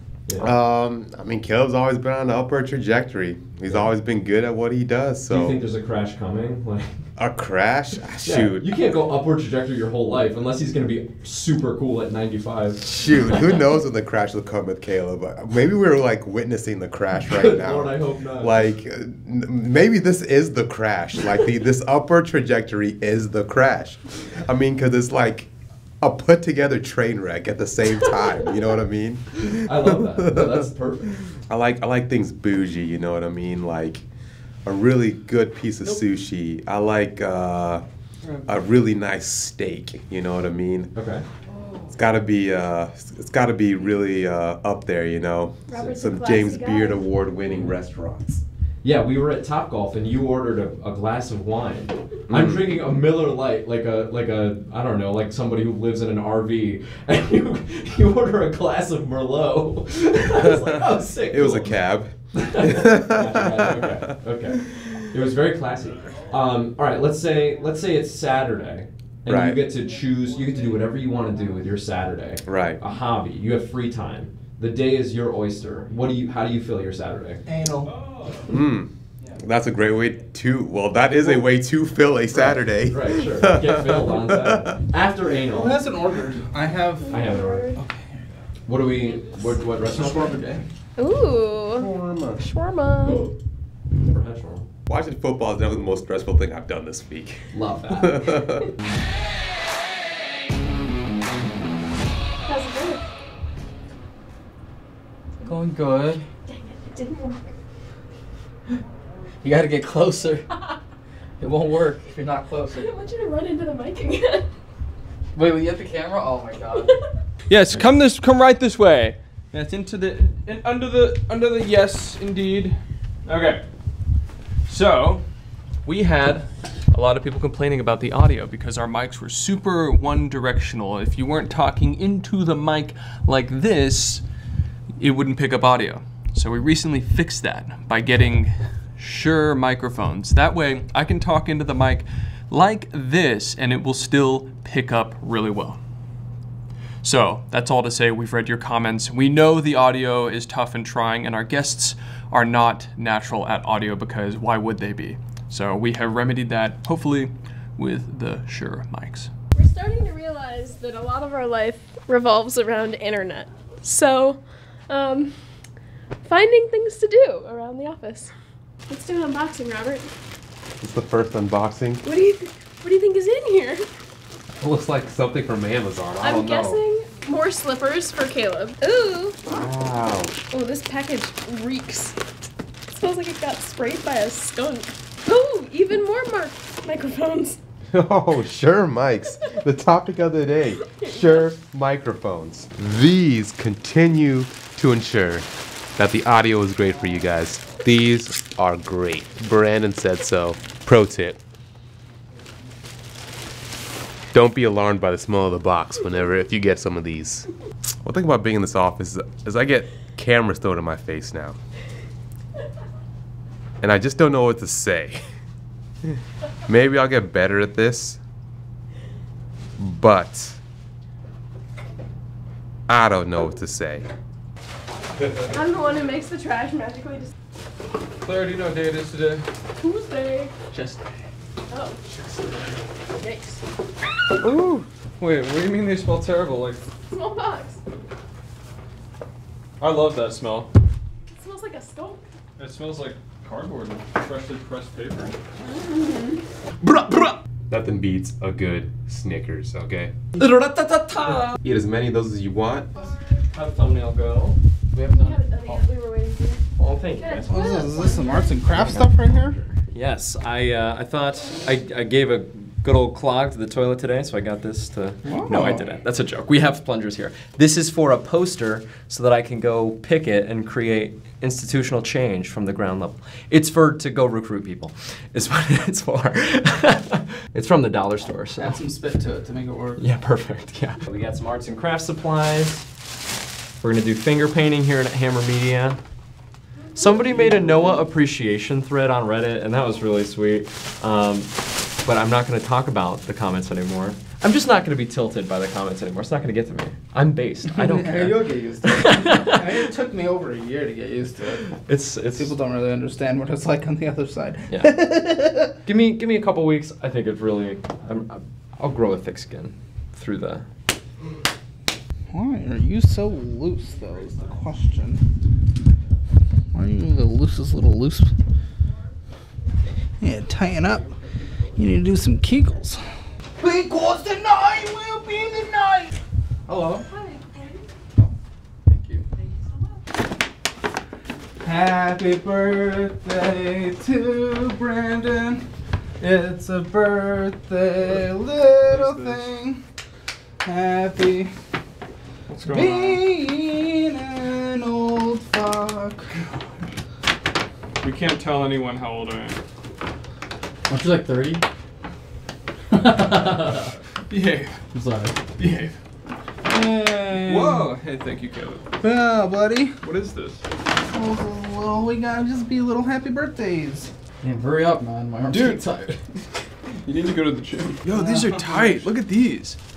Yeah. Um, I mean, Caleb's always been on an upward trajectory. He's always been good at what he does. So, Do you think there's a crash coming? Like, a crash, Ah, Yeah, shoot, you can't go upward trajectory your whole life unless he's gonna be super cool at 95. shoot. Who knows when the crash will come with Caleb? Uh, Maybe we're like witnessing the crash right now. Lord, I hope not. Like uh, maybe this is the crash. Like the this upward trajectory is the crash. I mean, because it's like a put together train wreck at the same time. You know what I mean? I love that. No, that's perfect. I like I like things bougie. You know what I mean? Like a really good piece of sushi. I like uh, a really nice steak. You know what I mean? Okay. It's gotta be uh, it's gotta be really uh, up there. You know, Robert's some James guy. Beard award winning restaurants. Yeah, we were at Top Golf and you ordered a, a glass of wine. I'm Mm. drinking a Miller Lite, like a like a I don't know, like somebody who lives in an RV, and you you order a glass of Merlot. I was like, oh, sick. It was a cab. Gotcha, gotcha, okay, okay. It was very classy. Um, all right, let's say let's say it's Saturday, and you get to choose. You get to do whatever you want to do with your Saturday. Right. A hobby. You have free time. The day is your oyster. What do you? How do you fill your Saturday? Anal. Hmm. That's a great way to. Well, that is a way to fill a Saturday. Right, sure. Get filled on Saturday. After anal. Who hasn't ordered? I have. I have it ordered. What do we? What what restaurant? Shawarma day. Ooh. Shawarma. Never had shawarma. Watching football is never the most stressful thing I've done this week. Love that. How's it going? Going good. Dang it, it didn't work. You gotta get closer. It won't work if you're not close. I closer. didn't want you to run into the mic again. Wait, will you have the camera? Oh my god. Yes, come this, come right this way. That's into the, under the, under the yes, indeed. Okay. So, we had a lot of people complaining about the audio because our mics were super one directional. If you weren't talking into the mic like this, it wouldn't pick up audio. So we recently fixed that by getting Shure microphones. That way I can talk into the mic like this and it will still pick up really well. So that's all to say. We've read your comments. We know the audio is tough and trying, and our guests are not natural at audio because why would they be? So we have remedied that, hopefully, with the Shure mics. We're starting to realize that a lot of our life revolves around internet. So, um, finding things to do around the office. Let's do an unboxing, Robert. It's the first unboxing. What do you th- What do you think is in here? Looks like something from Amazon. I know. guessing more slippers for Caleb. Ooh. Wow. Oh, this package reeks. It smells like it got sprayed by a skunk. Ooh, even more mark microphones. Oh, Shure, mics. the topic of the day Shure microphones. These continue to ensure that the audio is great for you guys. These are great. Brandon said so. Pro tip. Don't be alarmed by the smell of the box whenever if you get some of these. One thing about being in this office is, is I get cameras thrown in my face now. And I just don't know what to say. Maybe I'll get better at this. But I don't know what to say. I'm the one who makes the trash magically just Claire, do you know what day it is today? Tuesday. Chest Oh. Yikes. Ooh. Wait, what do you mean they smell terrible? Like, Small box. I love that smell. It smells like a skunk. It smells like cardboard and freshly pressed paper. Mm-hmm. Nothing beats a good Snickers, okay? Eat as many of those as you want. How'd the thumbnail go? We haven't We done it. Oh. We were waiting for you. Oh, thank you. Guys. it's What is this? Is this some arts and crafts stuff right here? Yes, I uh, I thought I, I gave a good old clog to the toilet today, so I got this to. No, I Oh. didn't. That's a joke. We have plungers here. This is for a poster so that I can go pick it and create institutional change from the ground level. It's for to go recruit people. Is what it's for. it's from the dollar store. So. Add some spit to it to make it work. Yeah, perfect. Yeah. We got some arts and crafts supplies. We're gonna do finger painting here at Hammer Media. Somebody made a Noah appreciation thread on Reddit, and that was really sweet. Um, but I'm not gonna talk about the comments anymore. I'm just not gonna be tilted by the comments anymore. It's not gonna get to me. I'm based. I don't care. You'll get used to it. I mean, it took me over a year to get used to it. It's it's People don't really understand what it's like on the other side. Yeah. give me give me a couple weeks. I think it really. I'm, I'm, I'll grow a thick skin through the. Why are you so loose, though, is the question. Why are you the loosest little loose? Yeah, tighten up. You need to do some kegels. Because tonight will be the night. Hello. Hi. Thank you. Thank you so Happy birthday to Brandon. It's a birthday little thing. Happy What's going on? being an old fuck. We can't tell anyone how old I am. Aren't you like 30? Behave. I'm sorry. Behave. Hey. Whoa! Hey, thank you, Caleb. Yeah, buddy. What is this? Well, we gotta just be little happy birthdays. Man, hurry up, man. My arm's Dude. getting tired. You need to go to the gym. Yo, these are tight. Look at these.